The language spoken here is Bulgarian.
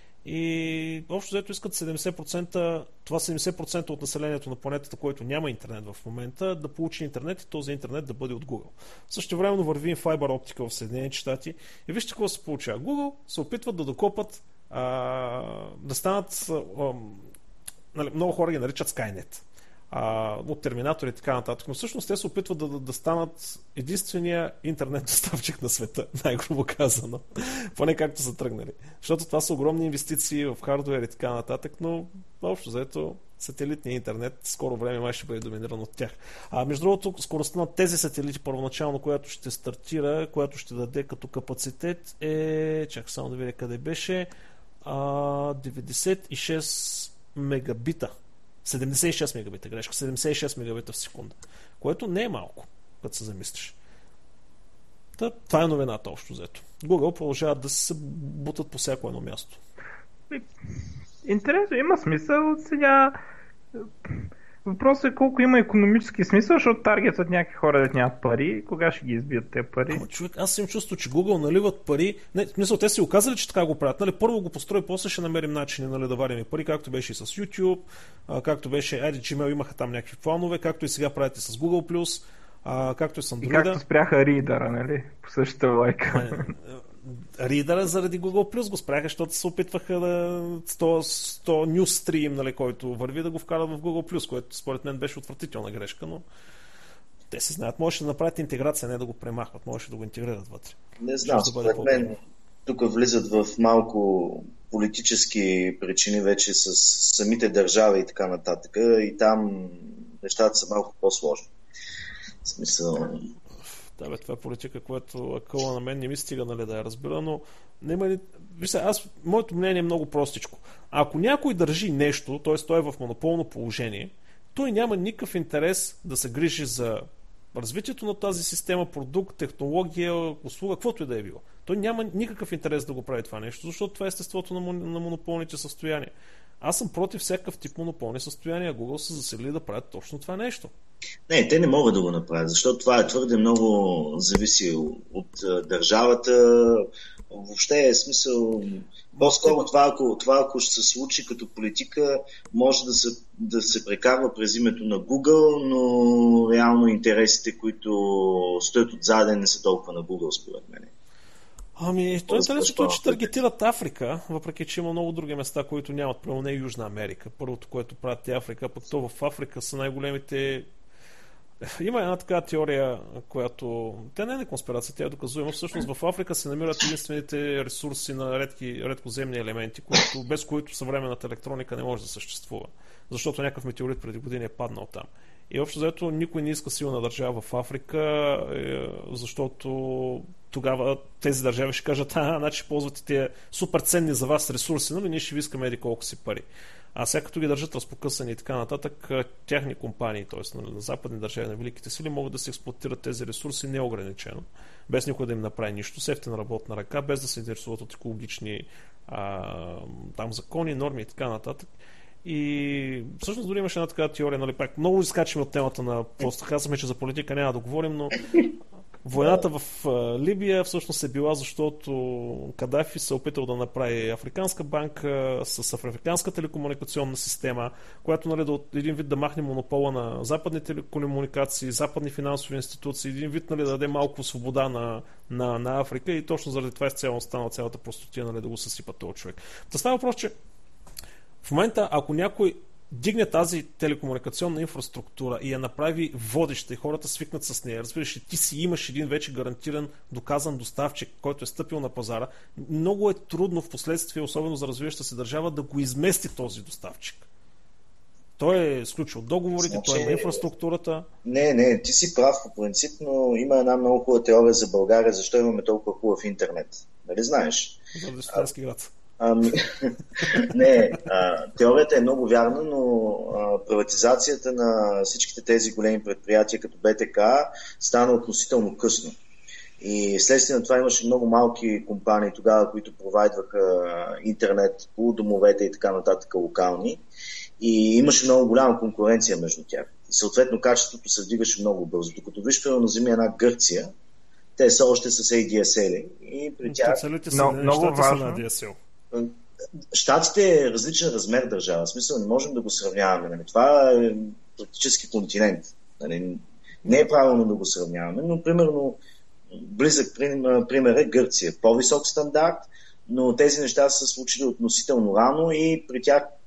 И общо взето искат 70%, това 70% от населението на планетата, което няма интернет в момента, да получи интернет и този интернет да бъде от Google. Също времено върви файбър оптика в Съединените щати и вижте какво се получава. Google се опитват да докопат а, да станат а, нали, много хора ги наричат Skynet а, от терминатори и така нататък. Но всъщност те се опитват да, да, да станат единствения интернет доставчик на света, най-грубо казано. Поне както са тръгнали. Защото това са огромни инвестиции в хардвер и така нататък, но общо заето сателитния интернет скоро време май ще бъде доминиран от тях. А между другото, скоростта на тези сателити първоначално, която ще стартира, която ще даде като капацитет е, чакай само да видя къде беше, а, 96 мегабита 76 мегабита грешка, 76 мегабита в секунда, което не е малко, като се замислиш. Та, това е новината общо взето. Google продължават да се бутат по всяко едно място. Интересно, има смисъл сега Въпросът е колко има економически смисъл, защото таргетът някакви хора да нямат пари. Кога ще ги избият те пари? Ама, човек, аз им чувство, че Google наливат пари. Не, в смисъл, те си оказали, че така го правят. Нали, първо го построи, после ще намерим начини нали, да варим пари, както беше и с YouTube, а, както беше, айде, Gmail имаха там някакви планове, както и сега правите с Google+, а, както и с Android. И както спряха ридъра, нали? По същата лайка. Ридъра заради Google Plus го спряха, защото се опитваха да 100, 100 Newsstream, нали, който върви да го вкарат в Google Plus, което според мен беше отвратителна грешка, но те се знаят. Можеше да направят интеграция, не да го премахват, можеше да го интегрират вътре. Не знам, да според мен тук влизат в малко политически причини вече с самите държави и така нататък. И там нещата са малко по-сложни. В смисъл, да, бе, това е политика, която акъла на мен не ми стига нали, да я разбира, но няма ли... Вижте, аз, моето мнение е много простичко. Ако някой държи нещо, т.е. той е в монополно положение, той няма никакъв интерес да се грижи за развитието на тази система, продукт, технология, услуга, каквото и да е било. Той няма никакъв интерес да го прави това нещо, защото това е естеството на, монополните състояния. Аз съм против всякакъв тип монополни състояния. Google са засели да правят точно това нещо. Не, те не могат да го направят, защото това е твърде много зависи от държавата. Въобще е смисъл. По-скоро това ако, това, ако ще се случи като политика, може да се, да се прекарва през името на Google, но реално интересите, които стоят отзаде, не са толкова на Google, според мен. Ами, то е интересно, че таргетират Африка, въпреки че има много други места, които нямат, прямо не Южна Америка. Първото, което правят е Африка, пък то в Африка са най-големите има една така теория, която... Тя не е конспирация, тя е доказуема. Всъщност в Африка се намират единствените ресурси на редки, редкоземни елементи, които, без които съвременната електроника не може да съществува. Защото някакъв метеорит преди години е паднал там. И общо заето никой не иска силна държава в Африка, е, защото тогава тези държави ще кажат, а, значи ползвате тези супер ценни за вас ресурси, нали, ние ще ви искаме еди колко си пари. А сега като ги държат разпокъсани и така нататък, тяхни компании, т.е. на западни държави, на великите сили, могат да се експлуатират тези ресурси неограничено, без никой да им направи нищо, сефтена работна ръка, без да се интересуват от екологични а, там закони, норми и така нататък. И всъщност дори имаше една такава теория, нали, пак много изкачим от темата на просто казваме, че за политика няма да говорим, но Войната в Либия всъщност е била, защото Кадафи се е опитал да направи африканска банка с африканска телекомуникационна система, която нали, да, един вид да махне монопола на западни телекомуникации, западни финансови институции, един вид нали, да даде малко свобода на, на, на Африка и точно заради това е цяло стана цялата простотия нали, да го съсипа този човек. Та става въпрос, че в момента, ако някой дигне тази телекомуникационна инфраструктура и я направи водеща и хората свикнат с нея, разбираш ли, ти си имаш един вече гарантиран, доказан доставчик, който е стъпил на пазара, много е трудно в последствие, особено за развиваща се държава, да го измести този доставчик. Той е сключил договорите, значи, той има инфраструктурата. Не, не, ти си прав по принцип, но има една много хубава теория за България, защо имаме толкова хубав интернет. Нали знаеш? Заради студентски град. Ами, не, а, теорията е много вярна, но а, приватизацията на всичките тези големи предприятия като БТК стана относително късно. И следствие на това имаше много малки компании тогава, които провайдваха интернет по домовете и така нататък локални. И имаше много голяма конкуренция между тях. И съответно качеството се вдигаше много бързо. Докато виж, примерно, земи една Гърция, те са още с ADSL. И при тях... Но, много важно. на DSL. Штатите е различен размер държава. В смисъл не можем да го сравняваме. Нали? Това е практически континент. Нали? Не е правилно да го сравняваме, но примерно близък пример е Гърция. По-висок стандарт, но тези неща са случили относително рано и при тях